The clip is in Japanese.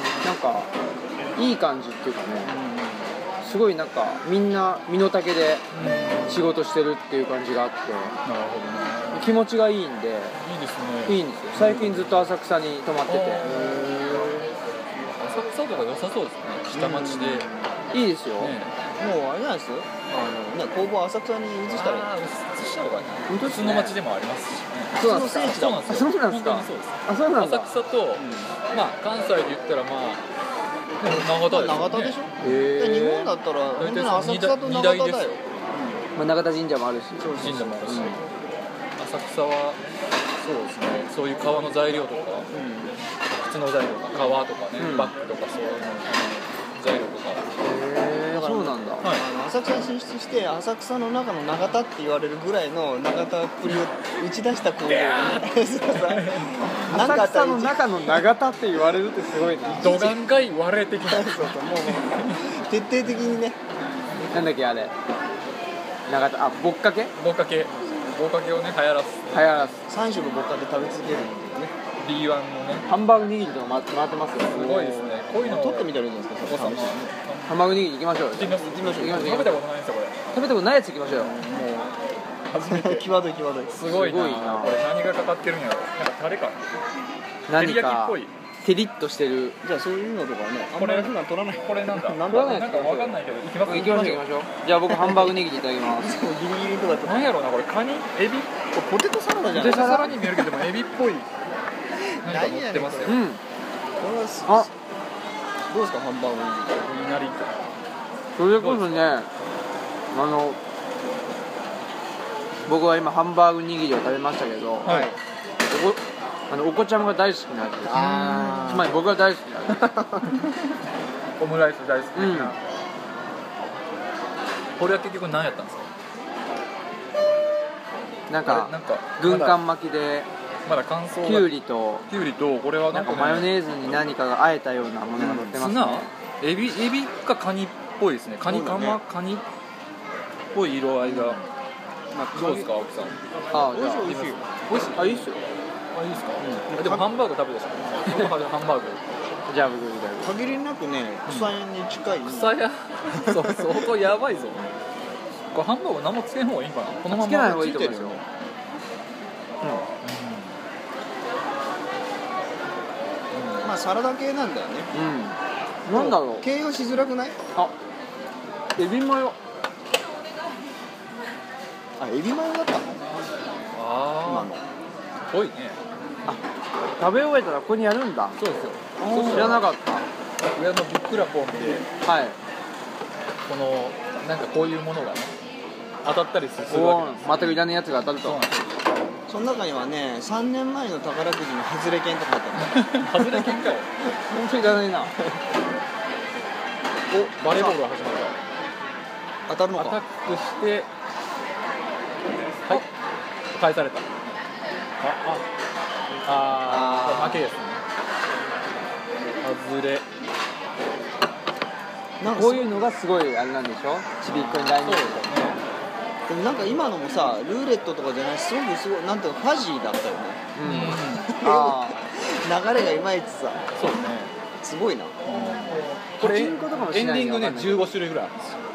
なんかいい感じっていうかねすごいなんかみんな身の丈でうんなる仕事してるっていう感じがあってほどね気持ちがいいんでいいですねいいんですよ最近ずっと浅草に泊まって浅草とか良さそうですね下町で、ねていいですよもうあれじゃないですあのね工房浅草に移したらいいあー移した方がいい本当普です通ねの町でもありますしねそうなん普で通すのか聖地だもんんですよあそうなんですかあそうなん本当にそうです浅だ草と、まあ関西で言ったらまあ長田ですよね長田でしょへでー日本だったらみんな浅草と長田だ二大よでまあ永田神社もあるし神社もあるし、浅草はそうですねそういう革の材料とか、靴の材料とか革とかね、うんバッグとかそういうの材料とかへえだからそうなんだはいあの浅草に進出して浅草の中の長田って言われるぐらいの長田っぷりを打ち出した工房なん浅かあった草らの一中の永田って言われるってすごいね土眼がい割れてきたそうそうもう徹底的にねなんだっけあれ永田あぼっかけ流棒かけ棒かけをね流行らす行らす3食ぼっかで食べ続けるんだよね B1 のねハンバーグ握りとか回って回ってますよすごいですねこういうのを取ってみたらいいんじゃないですお子かさんそもれ行ハンバーグ握り行きましょうよきます行きましょう行きましょう食べたことないんで食べたことないやすよこれつ行きましょうよ初め試してて際どい際どいすごいなすごいなこれ何がかかってるんやろなんかタレかな照何り焼きっかぽいテリッとしてるじゃあそういうのとかねあんこまれり普段取らないこれなんだなん取だらないなんかわかんないけど行きます行きましょう行きましょうじゃあ僕ハンバーグ握りいただきますそうギリギリとかってなんやろうなこれカニエビポテトサラダじゃなでいポテさらに見えるけどもエビっぽい何か乗ってますようんこれはすあどうですかハンバーグの時ここになりそれこそねあの僕は今ハンバーグ握りを食べましたけど、はいおこあのお子ちゃまが大好きな味ですあつまり僕が大好きな味です オムライス大好きうんなこれは結局何やったんですかなんあれかなんか軍艦巻きでまだ乾燥きゅうりときゅうりとこれはななんんかかマヨネーズに何かがあえたようなものが乗ってますツねナエビエビかカニっぽいですねカニカマカニっぽい色合いがどうですか青木さんあじゃあ美味しい美味しいあいいっすよあいいですかあでもハンバーグ食べたじゃん僕はハンバーグじゃあ僕みたい限りなくね草屋に近い草屋 そう相当やばいぞこれハンバーグ何もつけん方がいいかなこのままつけない方がいいと思いますよついてまあサラダ系なんだよねうんなんだろう形容しづらくないあエビマヨあエビマヨだったのるよ今あのあぽいね食べ終えたらここにやるんだそうですよ知らなかった上のビックラポンではいこのなんかこういうものがね当たったりするわおけですー全くいらないやつが当たるそうとなんですよその中にはね3年前の宝くじの外れ券とか入ってる外れ喧嘩よ本当いらないなおバレーボールが始まっ当たるのたアタッかクしてはい返されたああああーー負けですね外れなんかこうういうのがすごいあれなんでしょちびっこに大人気そうですねでもなんか今のもさルーレットとかじゃないすごくすごいなんていうのファジーだったよねうんうんあ流れがいまいちさそうねすごいなこれパエチンンデコとかもしないィンのグわかねんないけど15種類ぐらいあるんですよ